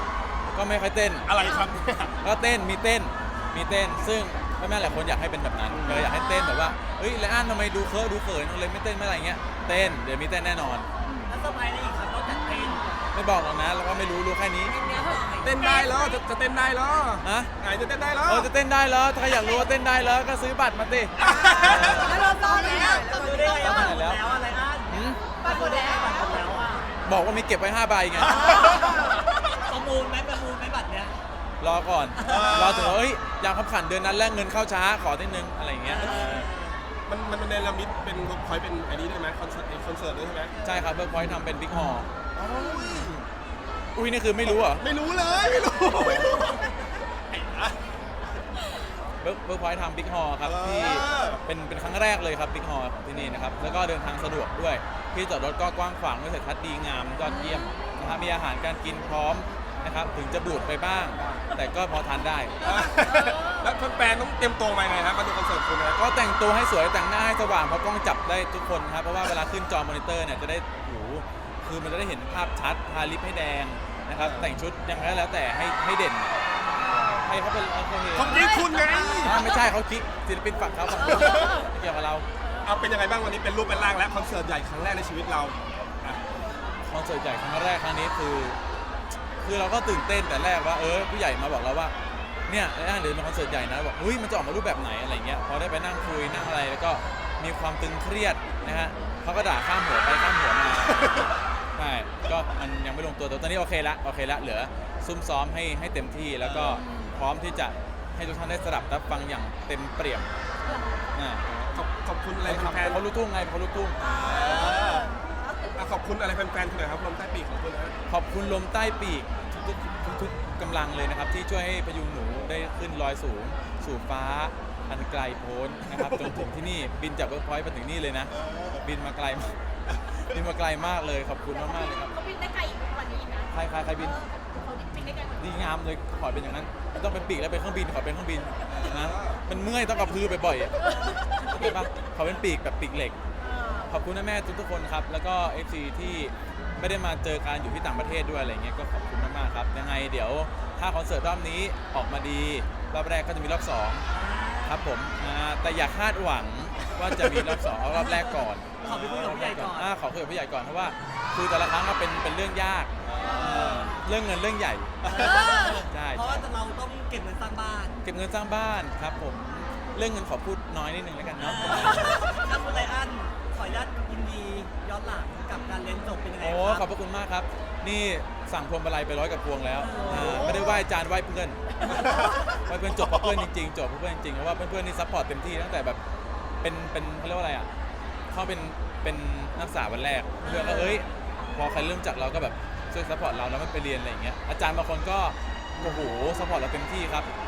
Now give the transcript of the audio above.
ก็ไม่ค่อยเต้น อะไรครับเนี่ยก็เต้นมีเต้นมีเต้น ซึ่งแม่ๆหลายคนอยากให้เป็นแบบนั้นเลยอยากให้เต้นแบบว่าเฮ้ยแล้วอันทำไมดูเคอะดูเขินเลยไม่เต้นไม่อะไรเงี้ยเต้นเดี๋ยวมีเต้นแน่นอน แล้วสบายได้อีกครับนอกจากเต้นไม่บอกหรอกนะแล้วก็ไม่รู้รู้แค่นี้เนี้ยหน่อยเต้นได้แล้วจะจะเต้นได้แล้วฮะไหนจะเต้นได้แล้วเออจะเต้นได้แล้วถ้าใครอยากรู้ว่าเต้นได้แล้วก็ซื้อบัตรมาติแล้วเราซ้อมแล้วจะดูได้ไงว่าหมดแล้วอะไรอะหืมบัตรหมดแล้ว บัตรหมดแล้วอะบอกว่ามีเก็บไว้5ใบไง ประมูลไหมประมูลไหมบัตรเนี้ย รอก่อนรอถึงว่าเอ้ยยามขับขันเดือนนั้นแลกเงินเข้าช้าขอทีนึงอะไรอย่างเงี้ย มันมันเป็นเนรมิตเป็นเวิร์กพอยต์เป็นอันนี้ได้ไหมคอนเสิร์ตคอนเสิร์ตด้วยใช่ไหมใช่ครับเบิร์กพอยต์ทำเป็นบิ๊กฮอลอุ้ยนี่คือไม่รู้เหรอ ไม่รู้เลยไม่รู้ไม่รู้ไอ้อะ เบิร์กเบิร์กพอยท์ทำบิ๊กฮอลครับเออที่เป็นเป็นครั้งแรกเลยครับบิ๊กฮอลของที่นี่นะครับแล้วก็เดินทางสะดวกด้วย ที่จอดรถก็กว้างขวางด้วยเสร็จทัศน์ดีงามยอดเยี่ยมนะครับมีอาหารการกินพร้อมนะครับถึงจะบูดไปบ้าง แต่ก็พอทานได้ แล้วแฟนๆต้องเตรียมตัวมายังไงครับมาดูคอนเสิร์ตคุณนะก็แต่งตัวให้สวยแต่งหน้าให้สว่างเพราะกล้องจับได้ทุกคนครับเพราะว่าเวลาขึ้นจอมอนิเตอร์เนี่ยจะได้โอ้โหคือมันจะได้เห็นภาพชัดทาลิปให้แดงนะครับแต่งชุดยังไงก็แล้วแต่ให้ให้เด่นให้ เขาเป็นโอเคเขาคิดคุณไง อ่าไม่ใช่เขาคิดศิลปินฝั่งเขาฝั่งนู้นไม่เกี่ยวกับเรา เอาเป็นยังไงบ้างวันนี้เป็นรูปเป็นร่างและคอนเสิร์ตใหญ่ครั้งแรกในชีวิตเราอะคอนเสิร์ตใหญ่ครั้งแรกครั้งนี้คือ คือเราก็ตื่นเต้นแต่แรกว่าเออผู้ใหญ่มาบอกเราว่าเนี่ยไอ้อ่านเดี๋ยวเป็นคอนเสิร์ตใหญ่นะบอกเฮ้ยมันจะออกมารูปแบบไหนอะไรเงี้ยพอได้ไปนั่งคุยนั่งอะไรแล้วก็มีความตึงเครียดนะฮะเขาก็ด่าข้ามหัวไปข้ามหัวมาใช่ก็มันยังไม่ลงตัวแต่ตอนนี้โอเคละโอเคละเหลือซุ่มซ้อมให้ให้เต็มที่แล้วก็ พร้อมที่จะให้ทุกท่านได้สดับรับฟังอย่างเต็มเปี่ยมอ่าขอบขอบคุณอะไรเขาแฟนๆเขารู้ตุ้งไงเขารู้ตุ้ง อะขอบคุณอะไรแฟนๆคุณหน่อยครับลมใต้ปีกของคุณนะ ขอบคุณลมใต้ปีกทุกๆทุกๆกำลังเลยนะครับ ที่ช่วยให้พยุงหนูได้ขึ้นลอยสูง สู่ฟ้าอันไกลโพ้นนะครับ จนถึงที่นี่บินจากเวิร์กพอยต์มาถึงนี่เลยนะ บินมาไกลมากบินมาไกลมากเลยขอบคุณมากๆเลยครับเขาบินได้ไกลอีกกว่านี้อีกนะใครใครใครบิน เขาบินได้ไกลกว่าดีนี้งามเลยขอเป็นอย่างนั้นไม่ ต้องเป็นปีกแล้วเป็นเครื่องบินขอเป็นเครื่องบินนะมันเมื่อยต้องกระพือบ่อยๆอะเข้าใจปะขอเป็นปีกแบบปีกเหล็ก ขอบคุณแม่ๆทุกๆคนครับ แล้วก็ FC ที่ไม่ได้มาเจอกันอยู่ที่ต่างประเทศด้วยอะไรเงี้ยก็ขอบคุณมากๆครับ ยังไงเดี๋ยวถ้าคอนเสิร์ตรอบนี้ออกมาดี รอบแรกก็จะมีรอบสองครับผมอ่าแต่อย่าคาดหวังว่าจะมีรอบสองเอารอบแรกก่อน ขอไปคุยกับผู้ใหญ่ก่อน อ่าขอคุยกับผู้ใหญ่ก่อนเพราะว่าคือแต่ละครั้งก็เป็นเป็นเรื่องยากเออ เรื่องเงินเรื่องใหญ่ใช่เพราะว่าเราต้องเก็บเงินสร้างบ้าน เก็บเงินสร้างบ้านครับผม เรื่องเงินขอพูดน้อยนิดนึงแล้วกันเนาะครับคุณไลอันขออนุญาตยินดีย้อนหลังกับการเรียนจบเป็นยังไงโอ้คขรัอบพระคุณมากครับ นี่สั่งพวงมาลัยไปร้อยกับพวงแล้วอ่าไม่ได้ไหว้อาจานไหว้เพื่อนไหว้เพื่อนจบเพราะเพื่อนจริงๆจบเพราะเพื่อนจริงๆเพราะว่าเพื่อนๆนี่ซัพพอร์ตเต็มที่ตั้งแต่แบบเป็นเป็นเขาเรียกว่าอะไรอะเขาเป็นเป็นนักศึกษาวันแรกเพื่อนก็เอ้ยพอใครเริ่มจากเราก็แบบ ช่วยซัพพอร์ตเราแล้วมันไปเรียนอะไรอย่างเงี้ยอาจารย์บางคนก็โอ้โหซัพพอร์ตเราเต็มที่ครับ